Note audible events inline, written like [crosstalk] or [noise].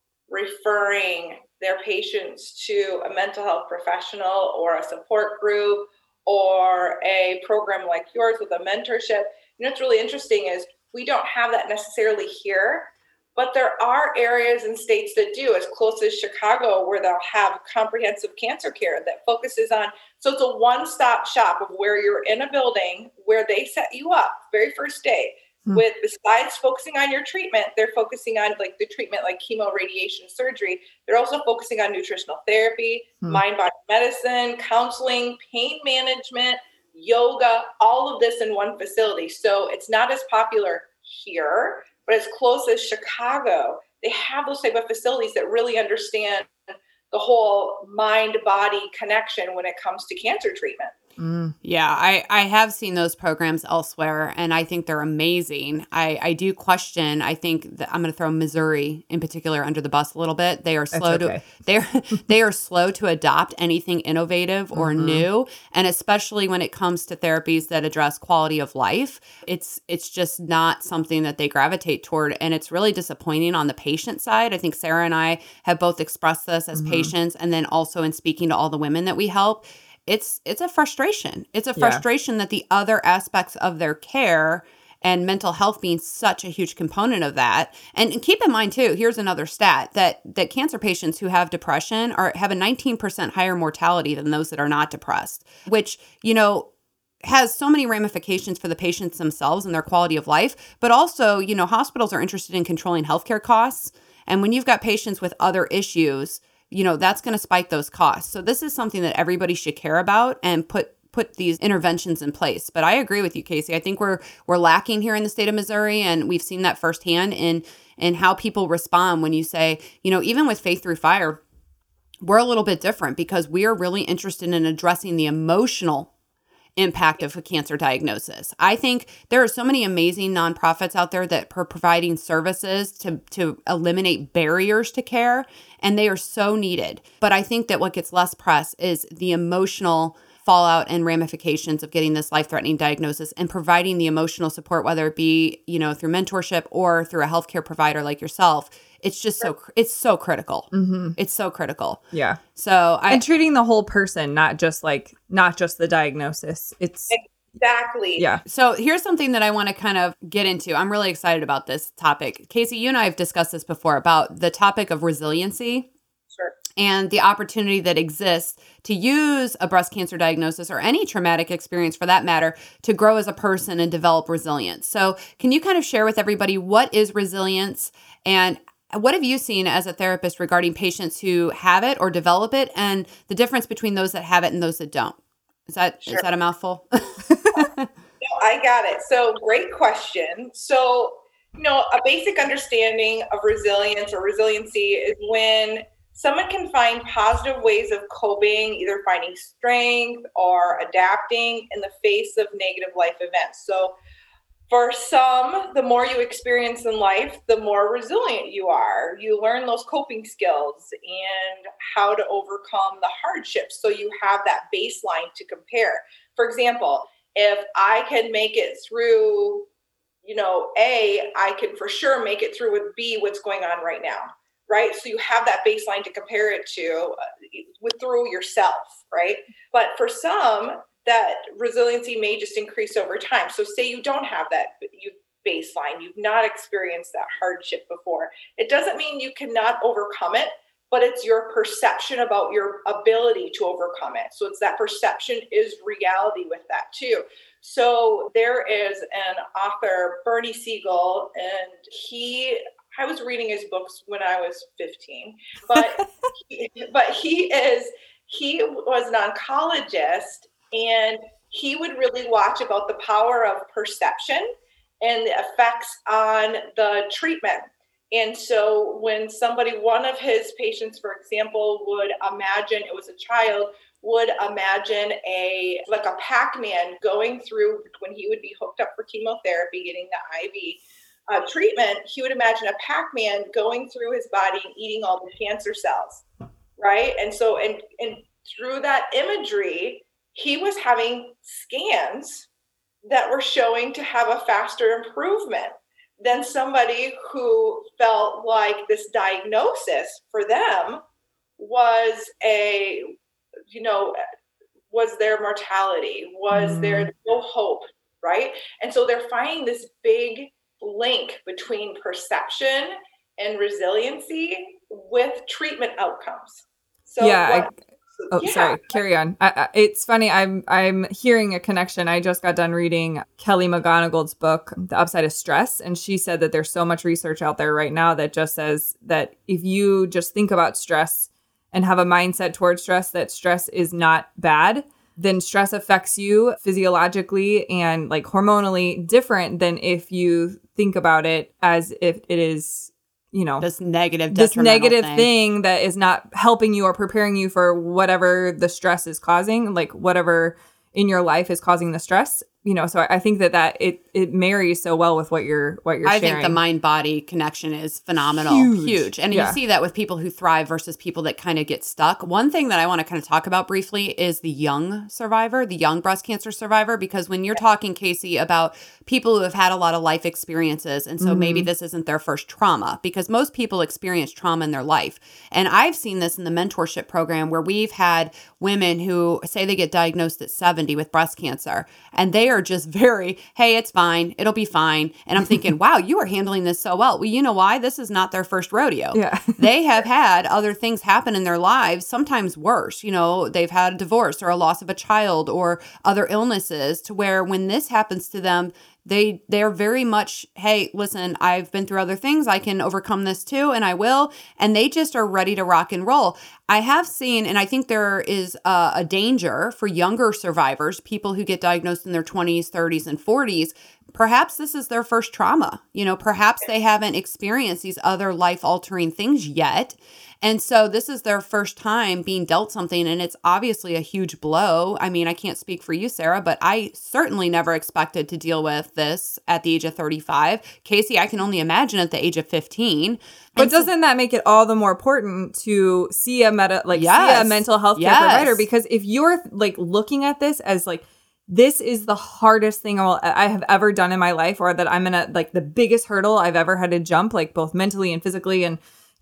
referring their patients to a mental health professional or a support group or a program like yours with a mentorship. You know, what's really interesting is we don't have that necessarily here, but there are areas and states that do, as close as Chicago, where they'll have comprehensive cancer care that focuses on. So it's a one stop shop of where you're in a building where they set you up very first day Hmm. with besides focusing on your treatment they're focusing on like the treatment like chemo radiation surgery they're also focusing on nutritional therapy hmm. mind body medicine counseling pain management yoga all of this in one facility so it's not as popular here but as close as chicago they have those type of facilities that really understand the whole mind body connection when it comes to cancer treatment Mm. Yeah, I, I have seen those programs elsewhere and I think they're amazing. I, I do question, I think that I'm going to throw Missouri in particular under the bus a little bit. They are slow okay. [laughs] to they're they are slow to adopt anything innovative or mm-hmm. new and especially when it comes to therapies that address quality of life. It's it's just not something that they gravitate toward and it's really disappointing on the patient side. I think Sarah and I have both expressed this as mm-hmm. patients and then also in speaking to all the women that we help it's it's a frustration. It's a frustration yeah. that the other aspects of their care and mental health being such a huge component of that. And, and, keep in mind too, here's another stat that that cancer patients who have depression are have a 19% higher mortality than those that are not depressed, which, you know, has so many ramifications for the patients themselves and their quality of life, but also, you know, hospitals are interested in controlling healthcare costs. And when you've got patients with other issues, you know, that's going to spike those costs. So this is something that everybody should care about and put put these interventions in place. But I agree with you, Casey. I think we're we're lacking here in the state of Missouri, and we've seen that firsthand in in how people respond when you say, you know, even with Faith Through Fire, we're a little bit different because we are really interested in addressing the emotional impact of a cancer diagnosis. I think there are so many amazing nonprofits out there that are providing services to to eliminate barriers to care and they are so needed. But I think that what gets less press is the emotional fallout and ramifications of getting this life-threatening diagnosis and providing the emotional support whether it be, you know, through mentorship or through a healthcare provider like yourself it's just so it's so critical. Mm-hmm. it's so critical. Yeah. So I, and treating the whole person not just like not just the diagnosis. It's exactly. Yeah. So here's something that i want to kind of get into. I'm really excited about this topic. Casey you and i have discussed this before about the topic of resiliency sure. and the opportunity that exists to use a breast cancer diagnosis or any traumatic experience for that matter to grow as a person and develop resilience. So, can you kind of share with everybody what is resilience and what have you seen as a therapist regarding patients who have it or develop it and the difference between those that have it and those that don't? Is that sure. is that a mouthful? [laughs] no, I got it. So great question. So, you know, a basic understanding of resilience or resiliency is when someone can find positive ways of coping, either finding strength or adapting in the face of negative life events. So for some, the more you experience in life, the more resilient you are. You learn those coping skills and how to overcome the hardships. So you have that baseline to compare. For example, if I can make it through, you know, A, I can for sure make it through with B, what's going on right now, right? So you have that baseline to compare it to uh, with through yourself, right? But for some, that resiliency may just increase over time. So, say you don't have that you baseline, you've not experienced that hardship before. It doesn't mean you cannot overcome it, but it's your perception about your ability to overcome it. So, it's that perception is reality with that too. So, there is an author, Bernie Siegel, and he I was reading his books when I was 15, but [laughs] he, but he is he was an oncologist and he would really watch about the power of perception and the effects on the treatment. And so when somebody, one of his patients, for example, would imagine it was a child, would imagine a like a Pac-Man going through when he would be hooked up for chemotherapy, getting the IV uh, treatment, he would imagine a Pac-Man going through his body and eating all the cancer cells, right? And so, and and through that imagery, he was having scans that were showing to have a faster improvement than somebody who felt like this diagnosis for them was a you know was their mortality was mm. there no hope right and so they're finding this big link between perception and resiliency with treatment outcomes so yeah what, Oh, yeah. sorry. Carry on. I, I, it's funny. I'm I'm hearing a connection. I just got done reading Kelly McGonigal's book, The Upside of Stress, and she said that there's so much research out there right now that just says that if you just think about stress and have a mindset towards stress, that stress is not bad, then stress affects you physiologically and like hormonally different than if you think about it as if it is you know this negative this negative thing. thing that is not helping you or preparing you for whatever the stress is causing like whatever in your life is causing the stress you know so i think that that it it marries so well with what you're what you're i sharing. think the mind body connection is phenomenal huge, huge. and yeah. you see that with people who thrive versus people that kind of get stuck one thing that i want to kind of talk about briefly is the young survivor the young breast cancer survivor because when you're talking casey about people who have had a lot of life experiences and so mm-hmm. maybe this isn't their first trauma because most people experience trauma in their life and i've seen this in the mentorship program where we've had women who say they get diagnosed at 70 with breast cancer and they are are just very, hey, it's fine. It'll be fine. And I'm [laughs] thinking, wow, you are handling this so well. Well, you know why? This is not their first rodeo. Yeah. [laughs] they have had other things happen in their lives, sometimes worse. You know, they've had a divorce or a loss of a child or other illnesses to where when this happens to them, they they're very much hey listen i've been through other things. I can overcome this too and i will and they just are ready to rock and roll. I have seen and i think there is a, a danger for younger survivors people who get diagnosed in their 20s 30s and 40s perhaps this is their first trauma you know perhaps they haven't experienced these other life altering things yet and so this is their first time being dealt something, and it's obviously a huge blow. I mean, I can't speak for you, Sarah, but I certainly never expected to deal with this at the age of 35. Casey, I can only imagine at the age of 15. But doesn't that make it all the more important to see a meta like yes. see a mental health care yes. provider? Because if you're like looking at this as like this is the hardest thing I have ever done in my life, or that I'm gonna like the biggest hurdle I've ever had to jump, like both mentally and physically, and